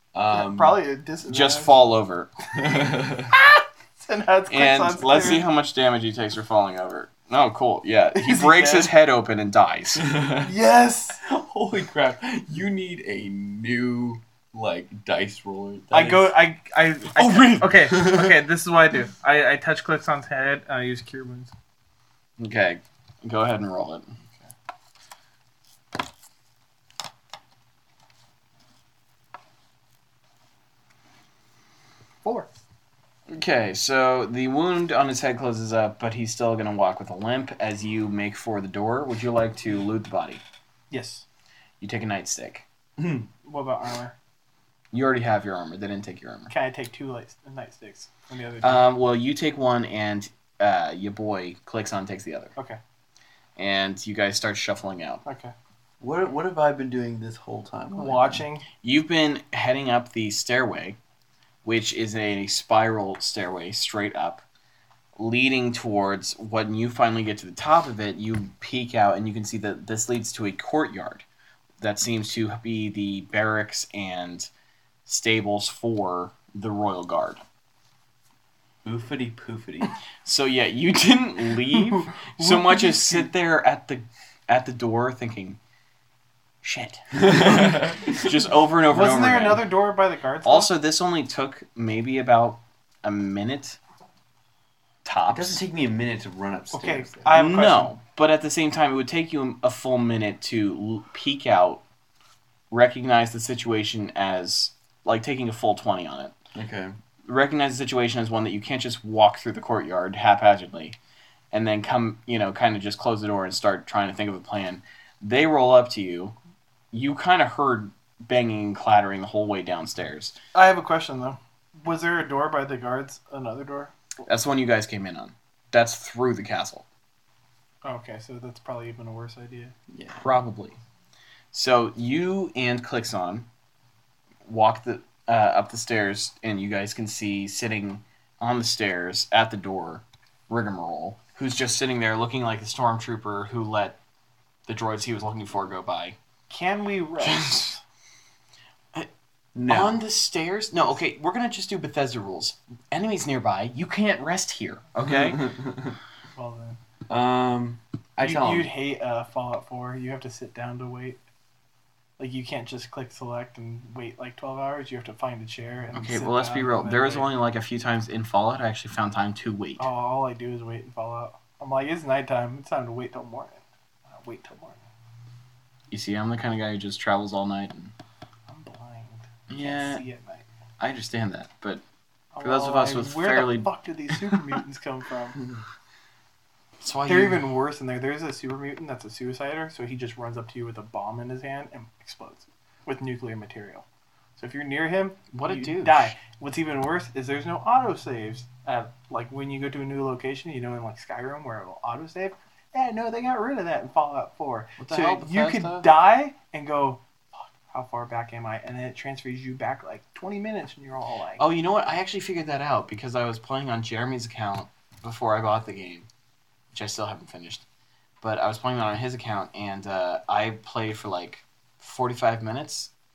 um, Probably a disadvantage. just fall over. And, now it's And Clixon's let's see turn. how much damage he takes for falling over. Oh, cool. Yeah. He Is he breaks dead? his head open and dies. Yes, Holy crap! You need a new like dice roller. That I go. is- I I. I Oh, really? Okay, okay. This is what I do. I, I touch Clixon's head and I use Cure Wounds. Okay, go ahead and roll it. Four. Okay, so the wound on his head closes up, but he's still gonna walk with a limp as you make for the door. Would you like to loot the body? Yes. You take a nightstick. What about armor? You already have your armor. They didn't take your armor. Can I take two light nightsticks from the other? Um, well, you take one, and uh, your boy clicks on takes the other, okay. and you guys start shuffling out. Okay. What what have I been doing this whole time? Watching. You've been heading up the stairway, which is a spiral stairway straight up, leading towards when you finally get to the top of it, you peek out and you can see that this leads to a courtyard that seems to be the barracks and stables for the royal guard. Oofity poofity. So yeah, you didn't leave so much as sit there at the at the door thinking shit. Just over and over and over Wasn't there again. another door by the guards? Also, this only took maybe about a minute it tops. doesn't take me a minute to run upstairs. Okay, I have a no, but at the same time, it would take you a full minute to l- peek out, recognize the situation as like taking a full twenty on it. okay. Recognize the situation as one that you can't just walk through the courtyard haphazardly, and then come, you know, kind of just close the door and start trying to think of a plan. They roll up to you. You kind of heard banging and clattering the whole way downstairs. I have a question though. Was there a door by the guards? Another door? That's the one you guys came in on. That's through the castle. Oh, okay, so that's probably even a worse idea. Yeah. Probably. So you and Clixon walk the uh, up the stairs, and you guys can see sitting on the stairs at the door, Rigmarole, who's just sitting there looking like the stormtrooper who let the droids he was looking for go by. Can we rest? No. On the stairs? No, okay, we're gonna just do Bethesda rules. Enemies nearby, you can't rest here, okay? well then. um. I you, tell would 'em, hate uh, Fallout 4. You have to sit down to wait. Like you can't just click select and wait like 12 hours. You have to find a chair. And okay, sit well, let's down be real. and then There was wait. only like a few times in Fallout I actually found time to wait. Oh, all I do is wait and Fallout. I'm like, it's nighttime. It's time to wait till morning. Uh, wait till morning. You see, I'm the kind of guy who just travels all night. And... I'm blind. Yeah, Can't see at night. I understand that, but I'm For those of all us with where fairly- the fuck do these super mutants come from? that's why They're even worse than there. There's a super mutant that's a suicider, so he just runs up to you with a bomb in his hand and explodes with nuclear material. So if you're near him, What a you douche. Die. What's even worse is there's no auto saves. Uh, like when you go to a new location, you know, in like Skyrim where it'll auto save. Yeah, no, they got rid of that in Fallout 4. What the So hell, you could Bethesda? die and go, "Fuck, how far back am I? And then it transfers you back like 20 minutes, and you're all like, Oh, you know what? I actually figured that out because I was playing on Jeremy's account before I bought the game, which I still haven't finished. But I was playing that on his account, and uh, I played for like 45 minutes,